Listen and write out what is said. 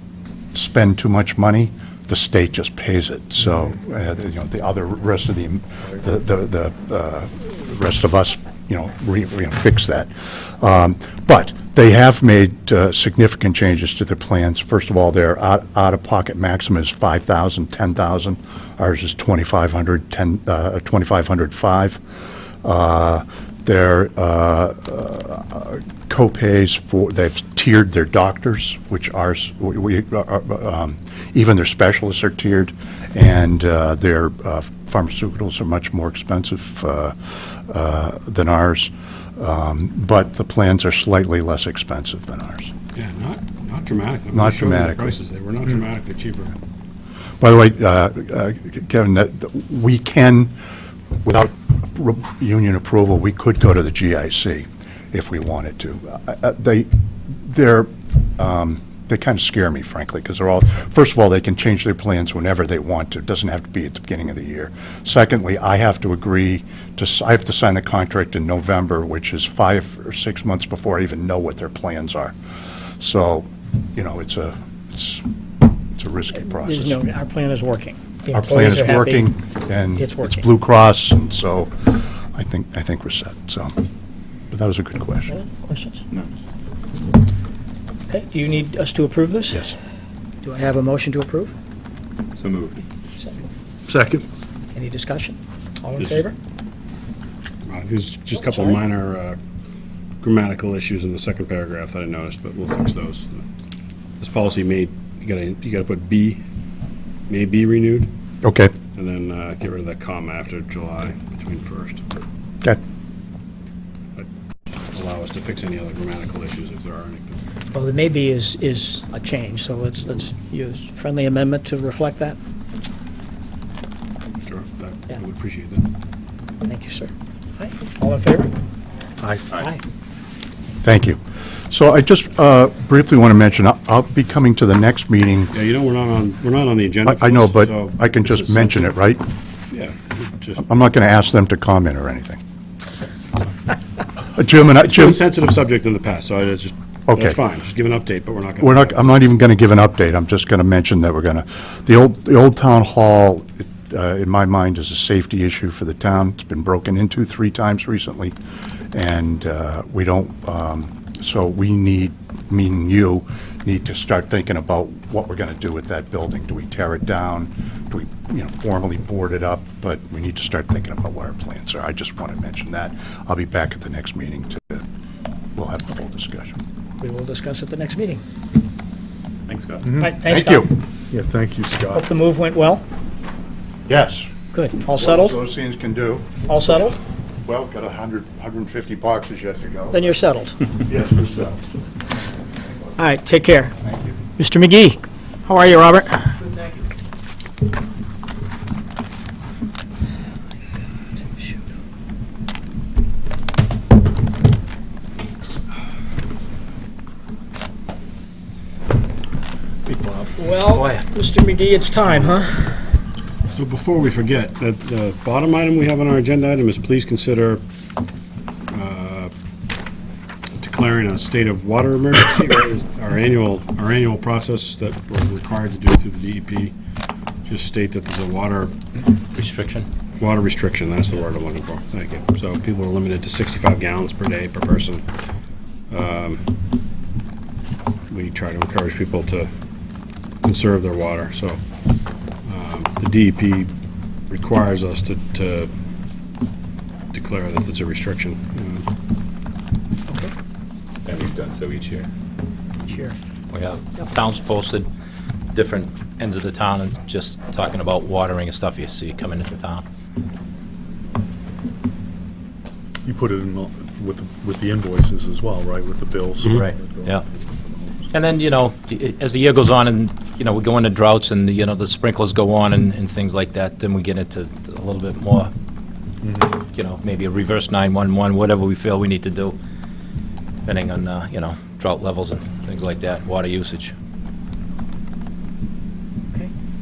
spend too much money, the state just pays it. So, uh, you know, the other, rest of the, the, the, the uh, rest of us, you know, re, re- fix that. Um, But they have made uh, significant changes to their plans. First of all, their out- out-of-pocket maximum is 5,000, 10,000. Ours is 2,500, 10, uh, 2,505. Uh, Their uh, co-pays for, they've tiered their doctors, which ours, we- we, uh, uh, um, even their specialists are tiered, and uh, their uh, pharmaceuticals are much more expensive uh, uh, than ours, Um, but the plans are slightly less expensive than ours. Yeah, not, not dramatically. Not We showed you dramatically. the Hmm. Prices, they were not dramatically cheaper. By the way, uh, uh, Kevin, that- we can, without r- union approval, we could go to the GIC if we wanted to. Uh, uh, They, they're, um, they kind of scare me frankly, because they're all, first of all, they can change their plans whenever they want to. It doesn't have to be at the beginning of the year. Secondly, I have to agree to, s- I have to sign the contract in November, which is five or six months before I even know what their plans are. So, you know, it's a, it's, it's a risky process. There's no, our plan is working. The Our plan employees is are happy. working, and It's it's working. Blue Cross, and so I think, I think we're set, so. But that was a good question. Questions? No. Okay, do you need us to approve this? Yes. Do I have a motion to approve? So moved. Second. Any discussion? All in This- favor? Uh, There's just a couple Sorry? minor uh, grammatical issues in the second paragraph that I noticed, but we'll fix those. This policy may, you gotta, you gotta put B, may be renewed, Okay, and then uh, get rid of that comma after July between first. okay. Allow us to fix any other grammatical issues if there are any. Well, the maybe is, is a change, so let's, let's use friendly amendment to reflect that. Sure, that- I Yeah. would appreciate that. Thank you, sir. Aye. All in favor? Aye. Aye. Thank you. So I just uh, briefly want to mention, I'll- I'll be coming to the next meeting. Yeah, you know, we're not on, we're not on the agenda I for I know, this, but so I can it's just a- mention it, right? Yeah, just, I'm not going to ask them to comment or anything. Uh, Jim and I, it's been Jim, a sensitive subject in the past, so I just, Okay. that's fine, just give an update, but we're not gonna. We're not, I'm not even going to give an update, I'm just going to mention that we're going to, the old, the old town hall, uh, in my mind, is a safety issue for the town. It's been broken into three times recently, and uh, we don't, um, so we need, meaning you, need to start thinking about what we're going to do with that building. Do we tear it down? Do we, you know, formally board it up? But we need to start thinking about what our plans are. I just want to mention that. I'll be back at the next meeting to, we'll have the whole discussion. We will discuss at the next meeting. Thanks, Scott. All right, thanks, Mm-hmm. Thank Scott. you. Yeah, thank you, Hope Scott. the move went well. Yes. Good. All What settled? those things can do. All settled? Well, got 100, 150 boxes yet to go. Then you're settled. Yes, we're set. All right, take care. Thank you. Mr. McGee, how are you, Robert? Well, Mr. McGee, it's time, huh? So before we forget, the, the bottom item we have on our agenda item is please consider uh, declaring a state of water emergency, our annual, our annual process that we're required to do through the DEP. Just state that there's a water, Restriction? water restriction, that's the word I'm looking for, thank you. So people are limited to 65 gallons per day per person. Um, We try to encourage people to conserve their water, so the DEP requires us to, to declare that it's a restriction. Uh, And we've done so each year. Sure. We have towns posted, different ends of the town, and just talking about watering and stuff you see coming into town. You put it in the- with, the- with the invoices as well, right, with the bills? Mm-hmm. Right, yeah. And then, you know, i- as the year goes on, and, you know, we go into droughts, and, you know, the sprinklers go on and, and things like that, then we get into a little bit more, you know, maybe a reverse 911, whatever we feel we need to do, depending on, uh, you know, drought levels and things like that, water usage. Okay.